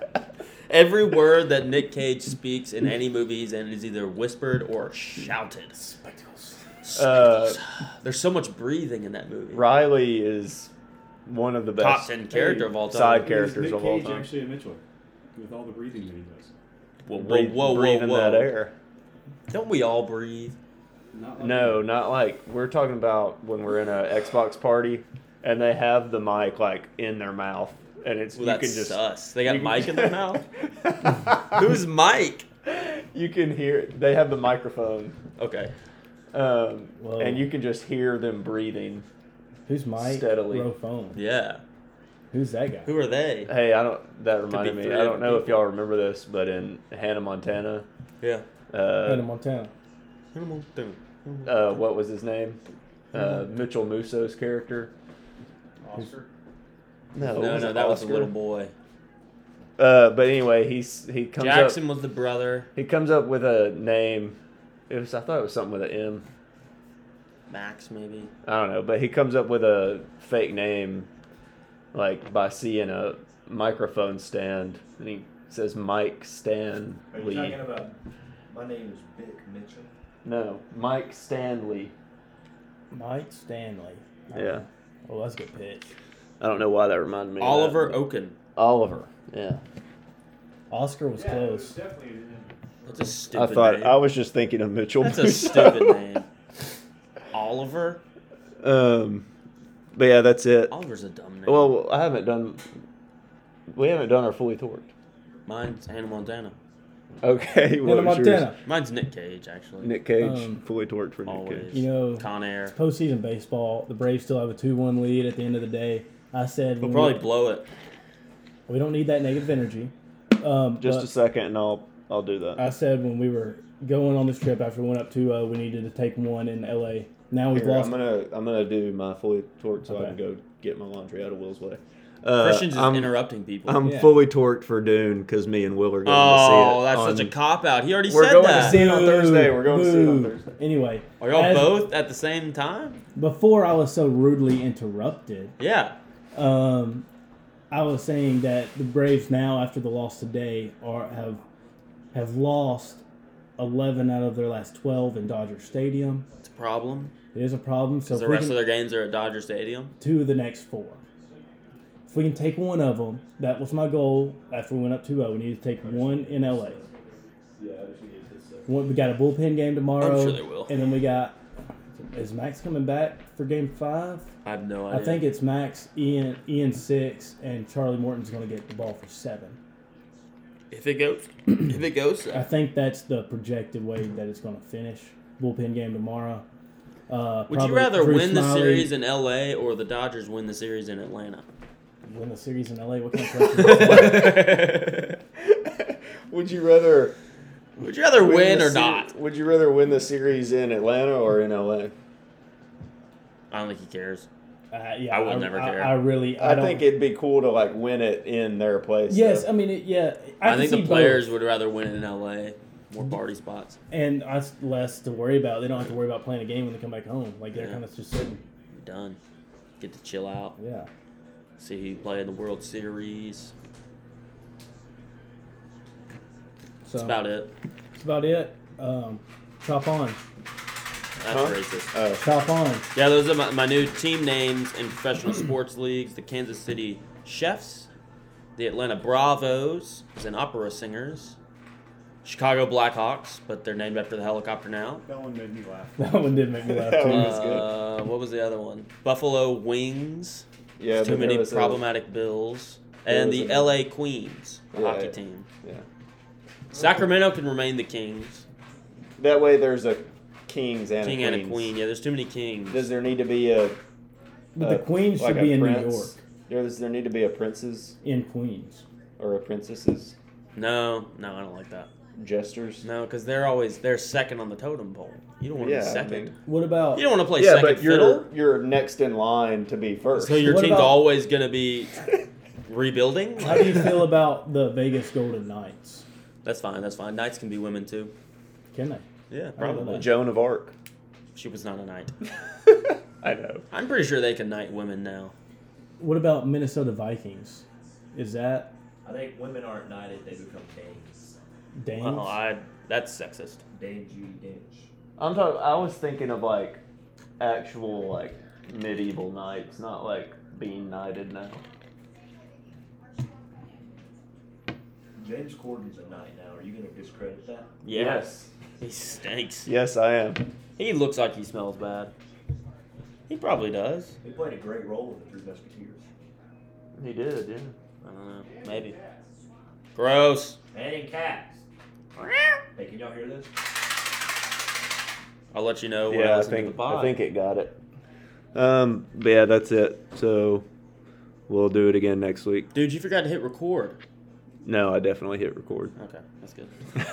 Every word that Nick Cage speaks in any movie he's in is either whispered or shouted. Spectacles. Uh, There's so much breathing in that movie. Riley is one of the top best. ten character of all time. Side Is characters Nick of all Cage time. actually a Mitchell with all the breathing that he does. Whoa, whoa, breath- whoa, whoa, breathing whoa! that air. Don't we all breathe? Not like No, not like we're talking about when we're in a Xbox party and they have the mic like in their mouth and it's Well, you that's can just us. They got you can- Mike in their mouth. Who's Mike? you can hear it. they have the microphone Okay. um, Whoa. and you can just hear them breathing. Who's Mike? Steadily. Rofone. Yeah. Who's that guy? Who are they? Hey, I don't. That reminded be me. three I don't different know if people. y'all remember this, but in Hannah Montana, Yeah. uh, Hannah Montana. uh, what was his name? Uh, Mitchell Musso's character. Oscar. No, No, was no, it that was a Oscar? little boy. Uh, but anyway, he's he comes up. Jackson was the brother. He comes up with a name. It was I thought it was something with an M. Max, maybe. I don't know, but he comes up with a fake name, like by seeing a microphone stand, and he says Mike Are you talking Stanley. about? My name is Vic Mitchell. No, Mike Stanley. Mike Stanley. Yeah, Oh, that's a good pitch. I don't know why that reminded me. of that. Oliver Oaken. Oliver. Yeah, Oscar was Yeah, it was close. definitely an M. That's a stupid I thought name. I was just thinking of Mitchell. That's a Musso. stupid name. Oliver? Um, but yeah, that's it. Oliver's a dumb name. Well, I haven't done. We haven't done our fully torqued. Mine's Hannah Montana. Okay, what Hannah was yours? Montana. Mine's Nick Cage, actually. Nick Cage, Um, fully torqued for Nick Always. Cage. You know, Con Air. postseason baseball, the Braves still have a 2 1 lead at the end of the day. I said We'll when probably we, blow it. we don't need that negative energy. Um, Just but- a second, and I'll I'll do that. I said when we were going on this trip after we went up 2 0, we needed to take one in LA. Now we've Here, lost. I'm gonna I'm gonna do my fully torqued so I can Okay. go get my laundry out of Will's way. Uh, Christian's just I'm, interrupting people. I'm Yeah. fully torqued for Dune because me and Will are going oh, to see it. that's such a cop out. He already We're said going to that. see it on Thursday. We're going to see it on Boo. Thursday. Anyway, Are y'all as- both at the same time? Before I was so rudely interrupted, Yeah. um, I was saying that the Braves now, after the loss today, are have have lost 11 out of their last 12 in Dodger Stadium. It's a problem. It is a problem. So 'Cause if the we rest can- of their games are at Dodger Stadium. two of the next four. If we can take one of them, that was my goal after we went up 2 0. We need to take one in LA. Yeah, I just needed this. uh, One- We got a bullpen game tomorrow. I'm sure they will. And then we got. Is Max coming back for game five? I have no I idea. think it's Max, Ian, Ian six, and Charlie Morton's going to get the ball for seven. if it goes, if it goes, I think that's the projected way that it's going to finish. Bullpen game tomorrow. Uh, would probably you rather Drew win the Smiley- series in L.A. or the Dodgers win the series in Atlanta? win the series in LA? What kind of question Oh, is that? Would you rather Would you rather win, the or se- not? Would you rather win the series in Atlanta or in LA? I don't think he cares. Uh, yeah, I will never care. I, really. I, I, don't- think it'd be cool to like win it in their place. Yes, though. Oh, I mean, it, yeah. I, can think see the both. players would rather win in L.A. More party spots. and us less to worry about. They don't have to worry about playing a game when they come back home. Like they're Yeah. kind of just sitting. You're done. Get to chill out. Yeah. See who you play in the World Series. So That's about it. That's about it. Um, chop on, That's Huh? racist. Oh. chop on. Yeah, those are my, my new team names in professional sports leagues the Kansas City Chefs, the Atlanta Bravos, as in opera singers, Chicago Blackhawks, but they're named after the helicopter now. That one made me laugh. That one did make me laugh That too. was good. Uh, what was the other one? Buffalo Wings. yeah, too but many there was a- problematic Bills. there And was the a- LA Queens, the Yeah, hockey yeah. team. yeah. Sacramento can remain the Kings. That way, there's a kings and King a and a queens. queen. Yeah, there's too many kings. Does there need to be a? But a- the Queens Uh, like should a be in New York, prince? There, does there need to be a princes in Queens. or a princesses? No, no, I don't like that. Jesters. No, because they're always they're second on the totem pole. You don't want to Yeah, I be second. mean- What about You don't want to play yeah, second but you're fiddle. you're next in line to be first. So your What team's about- always gonna be rebuilding. how do you feel about the Vegas Golden Knights? That's fine. That's fine. Knights can be women too. Can they? Yeah, I probably. don't Joan of Arc. She was not a knight. I know. I'm pretty sure they can knight women now. What about Minnesota Vikings? Is that I think women aren't knighted; they become dames. Danes? Well, I that's sexist. Dame Judy Dench. I'm talking. I was thinking of like actual like medieval knights, not like being knighted now. James Corden's a knight now. Are you going to discredit that? Yes. He stinks. Yes, I am. He looks like he smells bad. He probably does. He played a great role in the Three Musketeers. He did, yeah. Uh, I don't know. Maybe. Gross. And in Cats. Hey, can y'all hear this? I'll let you know when I yeah, I listen to the think pod. I think it got it. Um, but yeah, that's it. So we'll do it again next week. Dude, you forgot to hit record. No, I definitely hit record. Okay, that's good.